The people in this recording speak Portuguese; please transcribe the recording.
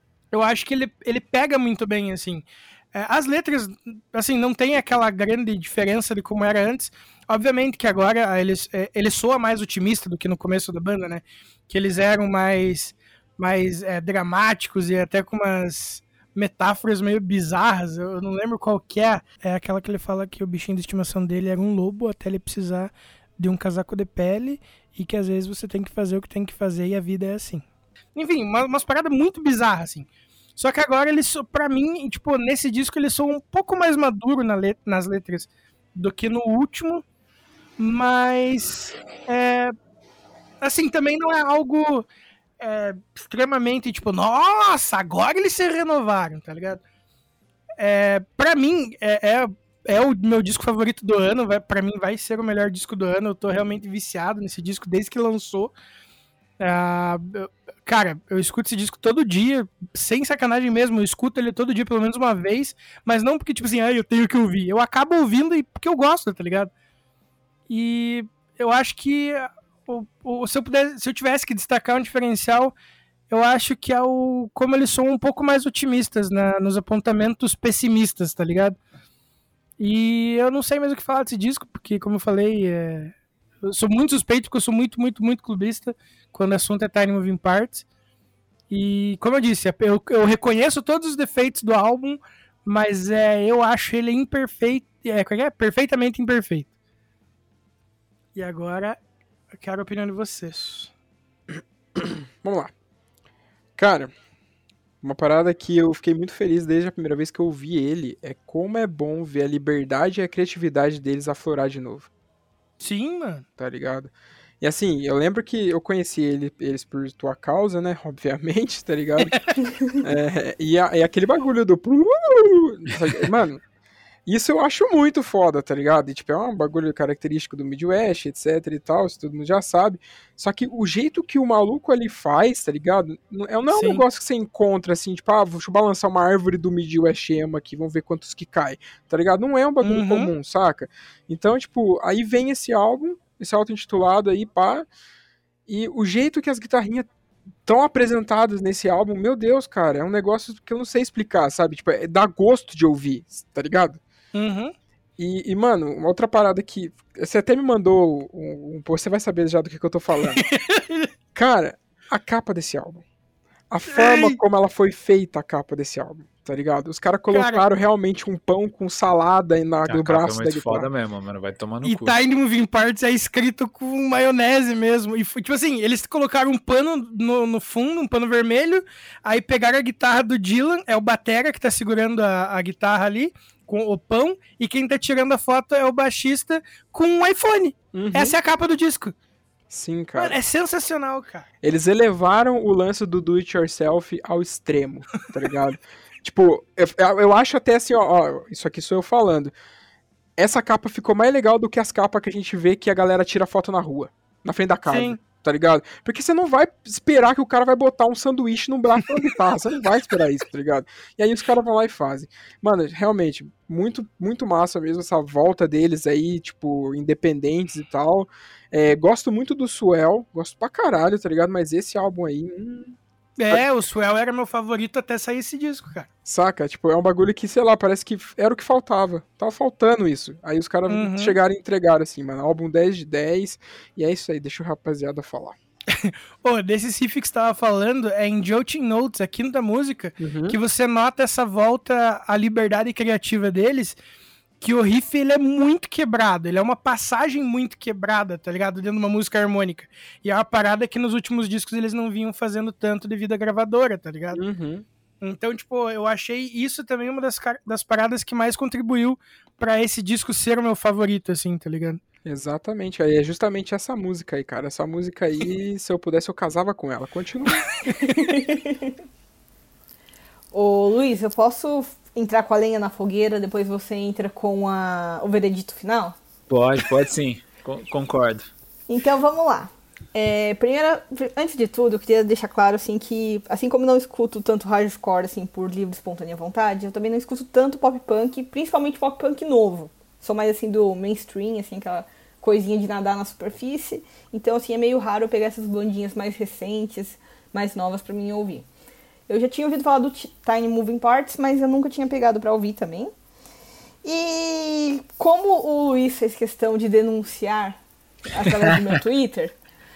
eu acho que ele, ele pega muito bem, assim. É, as letras, assim, não tem aquela grande diferença de como era antes. Obviamente que agora eles, é, ele soa mais otimista do que no começo da banda, né? Que eles eram mais, mais é, dramáticos e até com umas metáforas meio bizarras. Eu não lembro qual que é. É aquela que ele fala que o bichinho de estimação dele era um lobo até ele precisar de um casaco de pele e que às vezes você tem que fazer o que tem que fazer e a vida é assim. Enfim, uma, umas paradas muito bizarras, assim. Só que agora ele, so- pra mim, tipo, nesse disco ele soa um pouco mais maduro na let- nas letras do que no último, mas é, assim, também não é algo é, extremamente, tipo, nossa, agora eles se renovaram, tá ligado? É, pra mim, é, é, é o meu disco favorito do ano, vai, pra mim vai ser o melhor disco do ano, eu tô realmente viciado nesse disco desde que lançou. Eu- cara, eu escuto esse disco todo dia, sem sacanagem mesmo, eu escuto ele todo dia pelo menos uma vez, mas não porque, tipo assim, ah, eu tenho que ouvir, eu acabo ouvindo e porque eu gosto, tá ligado? E eu acho que o, o- se, eu pudesse, se eu tivesse que destacar um diferencial, eu acho que é o como eles são um pouco mais otimistas nos apontamentos pessimistas, tá ligado? E eu não sei mais o que falar desse disco, porque, como eu falei, é, eu sou muito suspeito, porque eu sou muito, muito, muito clubista quando o assunto é Tiny Moving Parts. E, como eu disse, eu, eu reconheço todos os defeitos do álbum, mas é, eu acho ele imperfeito, é, é é? perfeitamente imperfeito. E agora, eu quero a opinião de vocês. Vamos lá. Cara, uma parada que eu fiquei muito feliz desde a primeira vez que eu vi ele é como é bom ver a liberdade e a criatividade deles aflorar de novo, Sim, mano. tá ligado? E assim, eu lembro que eu conheci ele, eles por tua causa, né? Obviamente, tá ligado? É, e, a- e aquele bagulho do. Mano, isso eu acho muito foda, tá ligado? E, tipo, é um bagulho característico do Midwest, etc e tal, isso todo mundo já sabe. Só que o jeito que o maluco ali faz, tá ligado? Não é, é um Sim. negócio que você encontra assim, tipo, ah, deixa eu balançar uma árvore do Midwest Emo aqui, vamos ver quantos que cai, tá ligado? Não é um bagulho Uhum. comum, saca? Então, tipo, aí vem esse álbum, esse auto-intitulado aí, pá, e o jeito que as guitarrinhas estão apresentadas nesse álbum, meu Deus, cara, é um negócio que eu não sei explicar, sabe? Tipo, é, dá gosto de ouvir, tá ligado? Uhum. E, e, mano, uma outra parada que. Você até me mandou um, um post, você vai saber já do que, que eu tô falando. Cara, a capa desse álbum. A forma Ei. como ela foi feita, a capa desse álbum. Tá ligado? Os caras colocaram realmente um pão com salada aí na, A no braço é da guitarra. foda mesmo, mano. Vai tomar no E cu. Tiny Moving Parts é escrito com maionese mesmo. E foi, tipo assim, eles colocaram um pano no, no fundo, um pano vermelho, aí pegaram a guitarra do Dylan, é o Batera que tá segurando a, a guitarra ali, com o pão, e quem tá tirando a foto é o baixista com um iPhone. Uhum. Essa é a capa do disco. Sim, cara. Mano, é sensacional, cara. Eles elevaram o lance do do it yourself ao extremo, tá ligado? tipo, eu, eu acho até assim, ó, ó, isso aqui sou eu falando. Essa capa ficou mais legal do que as capas que a gente vê que a galera tira foto na rua, na frente da casa. Sim. Tá ligado? Porque você não vai esperar que o cara vai botar um sanduíche no braço da guitarra. Você não vai esperar isso, tá ligado? E aí os caras vão lá e fazem. Mano, realmente, muito, muito massa mesmo essa volta deles aí, tipo, independentes e tal. É, gosto muito do Swell, gosto pra caralho, tá ligado? Mas esse álbum aí, hum, É, o Swell era meu favorito até sair esse disco, cara. saca? Tipo, é um bagulho que, sei lá, parece que era o que faltava. Tava faltando isso. Aí os caras Uhum. chegaram e entregaram assim, mano. Álbum 10 de 10. E é isso aí, deixa o rapaziada falar. Ô, desse riff que você tava falando, é em Jolting Notes, aqui no da música, Uhum. que você nota essa volta à liberdade criativa deles, que o riff ele é muito quebrado, ele é uma passagem muito quebrada, tá ligado? Dentro de uma música harmônica. E é uma parada que nos últimos discos eles não vinham fazendo tanto devido à gravadora, tá ligado? Uhum. Então, tipo, eu achei isso também uma das, das paradas que mais contribuiu pra esse disco ser o meu favorito, assim, tá ligado? Exatamente, aí é justamente essa música aí, cara. Essa música aí, se eu pudesse, eu casava com ela. Continua. Ô Luiz, eu posso entrar com a lenha na fogueira, depois você entra com a... o veredito final? Pode, pode sim. Con- concordo. Então vamos lá. É, primeira, antes de tudo, eu queria deixar claro assim que, assim como não escuto tanto hardcore assim por livre espontânea vontade, eu também não escuto tanto pop punk, principalmente pop punk novo. Sou mais assim do mainstream, assim aquela coisinha de nadar na superfície. Então assim é meio raro eu pegar essas bandinhas mais recentes, mais novas pra mim ouvir. Eu já tinha ouvido falar do Ti- Tiny Moving Parts, mas eu nunca tinha pegado pra ouvir também. E como o Luiz fez questão de denunciar através do meu Twitter,